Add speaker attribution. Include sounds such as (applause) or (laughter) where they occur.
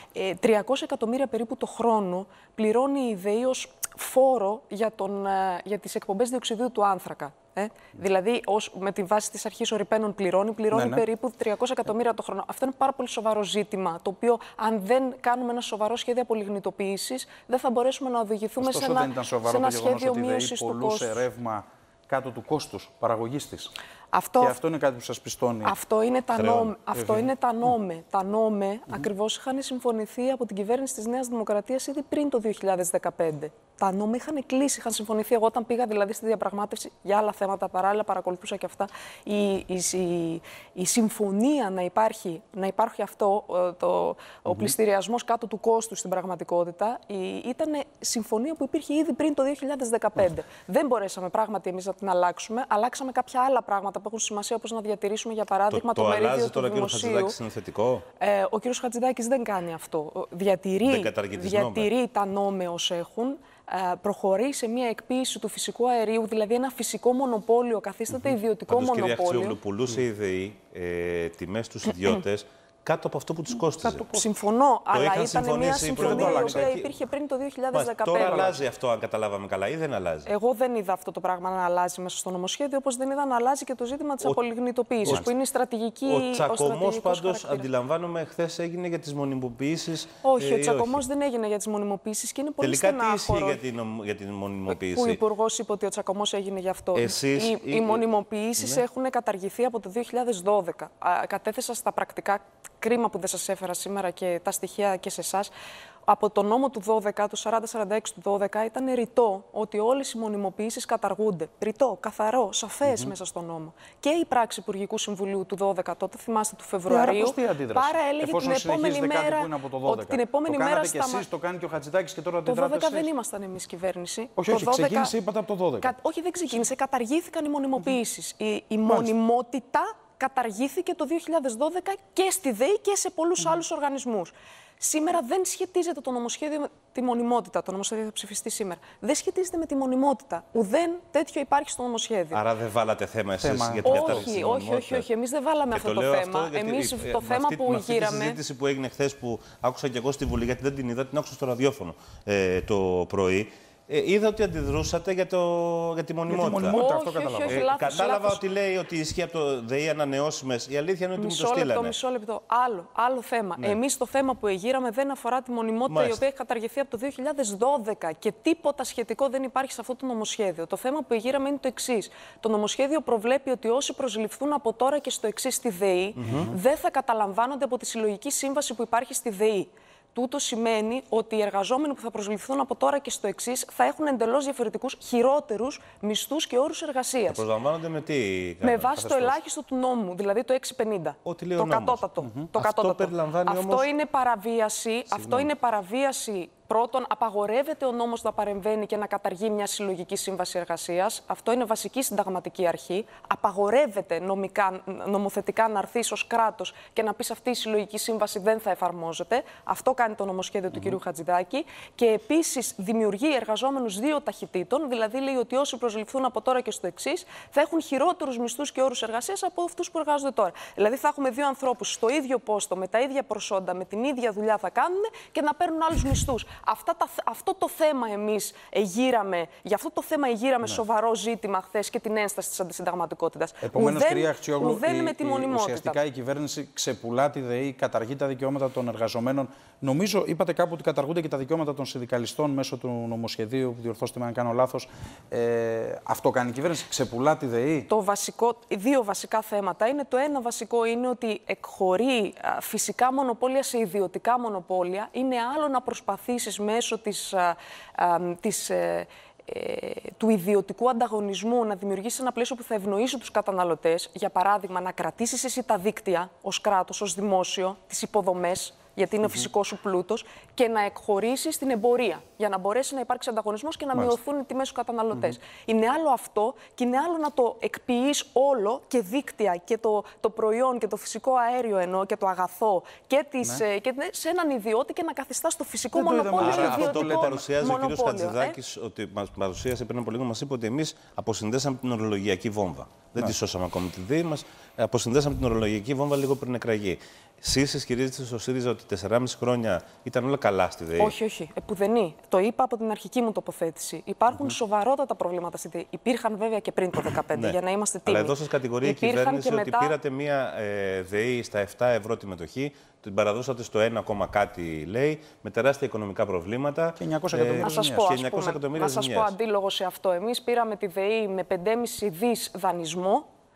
Speaker 1: Ε, 300 εκατομμύρια περίπου το χρόνο πληρώνει η ΔΕΗ ως φόρο για, τον, ε, για τις εκπομπές διοξιδίου του άνθρακα. Ε; Δηλαδή, ως, με τη βάση της αρχής ορυπαίνων πληρώνει, πληρώνει
Speaker 2: Ναι, ναι.
Speaker 1: περίπου 300 εκατομμύρια το χρόνο. Αυτό είναι πάρα πολύ σοβαρό ζήτημα. Το οποίο, αν δεν κάνουμε ένα σοβαρό σχέδιο απολιγνητοποίησης, δεν θα μπορέσουμε να οδηγηθούμε σε
Speaker 2: Ωστόσο,
Speaker 1: ένα,
Speaker 2: δεν ήταν
Speaker 1: σε
Speaker 2: σοβαρό
Speaker 1: ένα
Speaker 2: το γεγονός
Speaker 1: σχέδιο
Speaker 2: ότι η ΔΕΗ
Speaker 1: μείωση του
Speaker 2: πολλούσε
Speaker 1: κόστους.
Speaker 2: ρεύμα κάτω του κόστους παραγωγής της.
Speaker 1: Αυτό,
Speaker 2: Και αυτό είναι κάτι που σας πιστώνει.
Speaker 1: Αυτό είναι τα
Speaker 3: Χρέων.
Speaker 1: νόμε. Αυτό είναι τα νόμε. Τα νόμε ακριβώς είχαν συμφωνηθεί από την κυβέρνηση της Νέας Δημοκρατίας ήδη πριν το 2015. Τα νόμε είχαν κλείσει, είχαν συμφωνηθεί. Εγώ όταν πήγα δηλαδή στη διαπραγμάτευση για άλλα θέματα παράλληλα, παρακολουθούσα και αυτά. Η, η, η, η συμφωνία να υπάρχει, να υπάρχει αυτό, ε, το, ο πληστηριασμός κάτω του κόστου στην πραγματικότητα, η- ήταν συμφωνία που υπήρχε ήδη πριν το 2015. Δεν μπορέσαμε πράγματι εμείς να την αλλάξουμε. Αλλάξαμε κάποια άλλα πράγματα που έχουν σημασία, όπως να διατηρήσουμε για παράδειγμα το,
Speaker 3: το
Speaker 1: μερίδιο
Speaker 3: αλλάζει
Speaker 1: του
Speaker 3: τώρα ο κύριος
Speaker 1: δημοσίου.
Speaker 3: Χατζηδάκης είναι θετικό.
Speaker 1: Ε, ο κύριος Χατζηδάκης δεν κάνει αυτό. Ο- Διατηρεί,
Speaker 3: Δεν καταργεί τις νόμες.
Speaker 1: διατηρεί τα νόμε ως έχουν, ε, προχωρεί σε μια εκποίηση του φυσικού αερίου, δηλαδή ένα φυσικό μονοπόλιο, καθίσταται ιδιωτικό
Speaker 3: Πάντως, κυρία
Speaker 1: μονοπόλιο.
Speaker 3: Αξιόγλου, πουλούσε η ΔΕΗ ε, τιμές στου (clears throat) ιδιώτες κάτω από αυτό που τους κόστιζε.
Speaker 1: Συμφωνώ, αλλά
Speaker 3: είχαν
Speaker 1: ήταν μια
Speaker 3: συμφωνήσει πριν,
Speaker 1: συμφωνία
Speaker 2: δεν το
Speaker 1: η
Speaker 2: άλλαξε.
Speaker 1: οποία
Speaker 3: Εκεί-
Speaker 1: υπήρχε πριν το
Speaker 3: Μάλιστα,
Speaker 1: 2015.
Speaker 3: Τώρα αλλάζει αυτό, αν καταλάβαμε καλά, ή δεν αλλάζει;
Speaker 1: Εγώ δεν είδα αυτό το πράγμα να αλλάζει μέσα στο νομοσχέδιο, όπως δεν είδα να αλλάζει και το ζήτημα της
Speaker 3: Ο-
Speaker 1: απολιγνητοποίησης,
Speaker 3: ο-
Speaker 1: που είναι η στρατηγική.
Speaker 3: Ο τσακωμός
Speaker 1: στρατηγικός
Speaker 3: πάντως,
Speaker 1: χαρακτήρας.
Speaker 3: αντιλαμβάνομαι, χθες έγινε για τις μονιμοποιήσει.
Speaker 1: Όχι, ο τσακωμός δεν έγινε για τις μονιμοποιήσει και είναι πολύ
Speaker 3: Τελικά τι ισχύει
Speaker 1: στενάχωρο.
Speaker 3: για την, νομ- για την
Speaker 1: Που ο
Speaker 3: μονιμοποίηση.
Speaker 1: Υπουργός είπε ότι ο τσακωμός έγινε γι' αυτό.
Speaker 3: Εσείς
Speaker 1: οι,
Speaker 3: ή-
Speaker 1: οι μονιμοποιήσει έχουν καταργηθεί από το 2012. Α, κατέθεσα στα πρακτικά κρίμα που δεν σας έφερα σήμερα και τα στοιχεία και σε εσάς. Από το νόμο του 12, το 4046 του 12, ήταν ρητό ότι όλες οι μονιμοποιήσεις καταργούνται. Ρητό, καθαρό, σαφές μέσα στο νόμο. Και η πράξη Υπουργικού Συμβουλίου του 12, τότε θυμάστε του Φεβρουαρίου,
Speaker 2: Άρα, πώς τι αντίδραση.
Speaker 1: παρά έλεγε
Speaker 2: Εφόσον
Speaker 1: την επόμενη
Speaker 2: συνεχίζετε κάτι
Speaker 1: μέρα.
Speaker 2: που είναι από το 12.
Speaker 1: ότι την επόμενη
Speaker 2: το
Speaker 1: μέρα
Speaker 2: κάνατε και
Speaker 1: σταμα-
Speaker 2: εσείς, το κάνει και ο Χατζηδάκης και τώρα
Speaker 1: το 12
Speaker 2: αντιδράτε εσείς;
Speaker 1: δεν ήμασταν εμείς κυβέρνηση.
Speaker 2: Όχι,
Speaker 1: Το
Speaker 2: όχι,
Speaker 1: 12
Speaker 2: ξεκίνησε, είπατε, από το 12.
Speaker 1: Κα- Όχι, δεν ξεκίνησε. Καταργήθηκαν οι μονιμοποιήσεις. Η, η μονιμότητα καταργήθηκε το 2012 και στη ΔΕΗ και σε πολλούς άλλους οργανισμούς. Σήμερα δεν σχετίζεται το νομοσχέδιο με τη μονιμότητα. Το νομοσχέδιο θα ψηφιστεί σήμερα. Δεν σχετίζεται με τη μονιμότητα. Ουδέν τέτοιο υπάρχει στο νομοσχέδιο.
Speaker 3: Άρα δεν βάλατε θέμα εσείς
Speaker 2: Θέμα.
Speaker 3: για την κατάργηση.
Speaker 1: όχι,
Speaker 3: της
Speaker 1: όχι, όχι,
Speaker 3: νομιμότητας.
Speaker 1: όχι. Εμείς δεν βάλαμε
Speaker 3: Και
Speaker 1: αυτό
Speaker 3: το
Speaker 1: το
Speaker 3: λέω
Speaker 1: θέμα.
Speaker 3: αυτό γιατί,
Speaker 1: Εμείς
Speaker 3: ε,
Speaker 1: το
Speaker 3: με
Speaker 1: θέμα
Speaker 3: αυτή,
Speaker 1: που
Speaker 3: με αυτή
Speaker 1: γύραμε.
Speaker 3: τη συζήτηση που έγινε χθες που άκουσα και εγώ στη Βουλή, γιατί δεν την είδα, την άκουσα στο ραδιόφωνο ε, το πρωί. Ε, είδα ότι αντιδρούσατε για, το, για τη μονιμότητα.
Speaker 2: μονιμότητα. αυτό
Speaker 1: όχι, όχι,
Speaker 2: καταλάβα.
Speaker 1: όχι,
Speaker 3: Ε,
Speaker 1: λάθος,
Speaker 3: κατάλαβα
Speaker 1: λάθος.
Speaker 3: ότι λέει ότι ισχύει από το ΔΕΗ ανανεώσιμες. Η αλήθεια είναι ότι μου το
Speaker 1: Μισό λεπτό,
Speaker 3: στείλανε.
Speaker 1: μισό λεπτό. Άλλο, άλλο θέμα. Εμείς το θέμα που εγείραμε δεν αφορά τη μονιμότητα η
Speaker 3: Μάλιστα.
Speaker 1: οποία έχει καταργηθεί από το 2012 και τίποτα σχετικό δεν υπάρχει σε αυτό το νομοσχέδιο. Το θέμα που εγείραμε είναι το εξής. Το νομοσχέδιο προβλέπει ότι όσοι προσληφθούν από τώρα και στο εξής στη ΔΕΗ δεν θα καταλαμβάνονται από τη συλλογική σύμβαση που υπάρχει στη ΔΕΗ. Τούτο σημαίνει ότι οι εργαζόμενοι που θα προσληφθούν από τώρα και στο εξής θα έχουν εντελώς διαφορετικούς, χειρότερους μισθούς και όρους εργασίας.
Speaker 3: Προσλαμβάνονται με τι.
Speaker 1: Με
Speaker 3: κάνανε,
Speaker 1: βάση το
Speaker 3: καθεστώς;
Speaker 1: ελάχιστο του νόμου, δηλαδή το 650.
Speaker 3: Ό,τι λέει ο
Speaker 1: το
Speaker 3: νόμος.
Speaker 1: κατώτατο. Το
Speaker 3: Αυτό
Speaker 1: κατώτατο.
Speaker 3: περιλαμβάνει
Speaker 1: αυτό
Speaker 3: όμως-
Speaker 1: είναι παραβίαση. Αυτό είναι παραβίαση. Πρώτον, απαγορεύεται ο νόμος να παρεμβαίνει και να καταργεί μια συλλογική σύμβαση εργασίας. Αυτό είναι βασική συνταγματική αρχή. Απαγορεύεται νομικά, νομοθετικά να έρθει ως κράτος και να πεις αυτή η συλλογική σύμβαση δεν θα εφαρμόζεται. Αυτό κάνει το νομοσχέδιο του κ. Χατζηδάκη. Και επίσης δημιουργεί εργαζόμενους δύο ταχυτήτων, δηλαδή λέει ότι όσοι προσληφθούν από τώρα και στο εξής θα έχουν χειρότερους μισθούς και όρους εργασίας από αυτούς που εργάζονται τώρα. Δηλαδή θα έχουμε δύο ανθρώπους στο ίδιο πόστο, με τα ίδια προσόντα, με την ίδια δουλειά θα κάνουν και να παίρνουν άλλους μισθούς. Αυτό το θέμα εμείς εγείραμε, για αυτό το θέμα εγείραμε σοβαρό ζήτημα χθες και την ένσταση της αντισυνταγματικότητας.
Speaker 2: Επομένως, κυρία Αχτσιόγλου,
Speaker 1: ουδέν
Speaker 2: η-
Speaker 1: με τη
Speaker 2: η-
Speaker 1: μονιμότητα.
Speaker 2: ουσιαστικά η κυβέρνηση ξεπουλά τη ΔΕΗ, καταργεί τα δικαιώματα των εργαζομένων. Νομίζω, είπατε κάπου ότι καταργούνται και τα δικαιώματα των συνδικαλιστών μέσω του νομοσχεδίου, διορθώστε με αν κάνω λάθος. Ε, αυτό κάνει η κυβέρνηση, ξεπουλά τη ΔΕΗ;
Speaker 1: Το βασικό, δύο βασικά θέματα είναι. Το ένα βασικό είναι ότι εκχωρεί α, φυσικά μονοπόλια σε ιδιωτικά μονοπόλια. Είναι άλλο να προσπαθήσεις μέσω της, α, α, της, ε, ε, του ιδιωτικού ανταγωνισμού να δημιουργήσεις ένα πλαίσιο που θα ευνοήσει τους καταναλωτές. Για παράδειγμα, να κρατήσεις εσύ τα δίκτυα ως κράτος, ως δημόσιο, τις υποδομές, γιατί είναι ο φυσικός σου πλούτος, και να εκχωρήσεις την εμπορία για να μπορέσει να υπάρξει ανταγωνισμός και να μειωθούν οι τιμές στους καταναλωτε Είναι άλλο αυτό και είναι άλλο να το εκποιείς όλο και δίκτυα και το, το προϊόν και το φυσικό αέριο ενώ και το αγαθό και, τις, ε, και ναι, σε έναν ιδιώτη και να καθιστάς το φυσικό
Speaker 2: Δεν το είδαμε.
Speaker 1: μονοπόλιο
Speaker 3: Άρα
Speaker 1: στο
Speaker 3: αυτό που
Speaker 1: ιδιωτικό
Speaker 3: παρουσιάζει ο κ.
Speaker 1: μονοπόλιο, ε.
Speaker 3: Χατζηδάκης, ότι μας παρουσίασε πριν από λίγο, μας είπε ότι εμείς αποσυνδέσαμε την ορολογιακή βόμβα. Δεν τη σώσαμε ακόμη τη ΔΕΗ μας. Αποσυνδέσαμε την ορολογιακή βόμβα λίγο πριν εκραγεί. Εσεί ισχυρίζεστε στο ΣΥΡΙΖΑ ότι 4,5 χρόνια ήταν όλα καλά στη ΔΕΗ.
Speaker 1: Όχι, όχι. Επουδενή. Το είπα από την αρχική μου τοποθέτηση. Υπάρχουν σοβαρότατα προβλήματα στη ΔΕΗ. Υπήρχαν βέβαια και πριν το 2015,
Speaker 3: Ναι.
Speaker 1: για να είμαστε τίμοι.
Speaker 3: Αλλά εδώ σας κατηγορεί η
Speaker 1: Υπήρχαν
Speaker 3: κυβέρνηση
Speaker 1: και
Speaker 3: ότι
Speaker 1: μετά...
Speaker 3: πήρατε μία ε, ΔΕΗ στα 7 ευρώ τη μετοχή, την παραδώσατε στο 1, ακόμα κάτι λέει, με τεράστια οικονομικά προβλήματα.
Speaker 2: Και 900 εκατομμύρια
Speaker 1: Να σας
Speaker 2: ζημιές.
Speaker 1: πω,
Speaker 3: Και
Speaker 1: ας
Speaker 3: 900
Speaker 1: πούμε,
Speaker 3: εκατομμύρια
Speaker 1: να σας πω
Speaker 3: ζημιές.
Speaker 1: αντίλογο σε αυτό. Εμείς πήραμε τη ΔΕΗ με 5,5 δις δανεισμό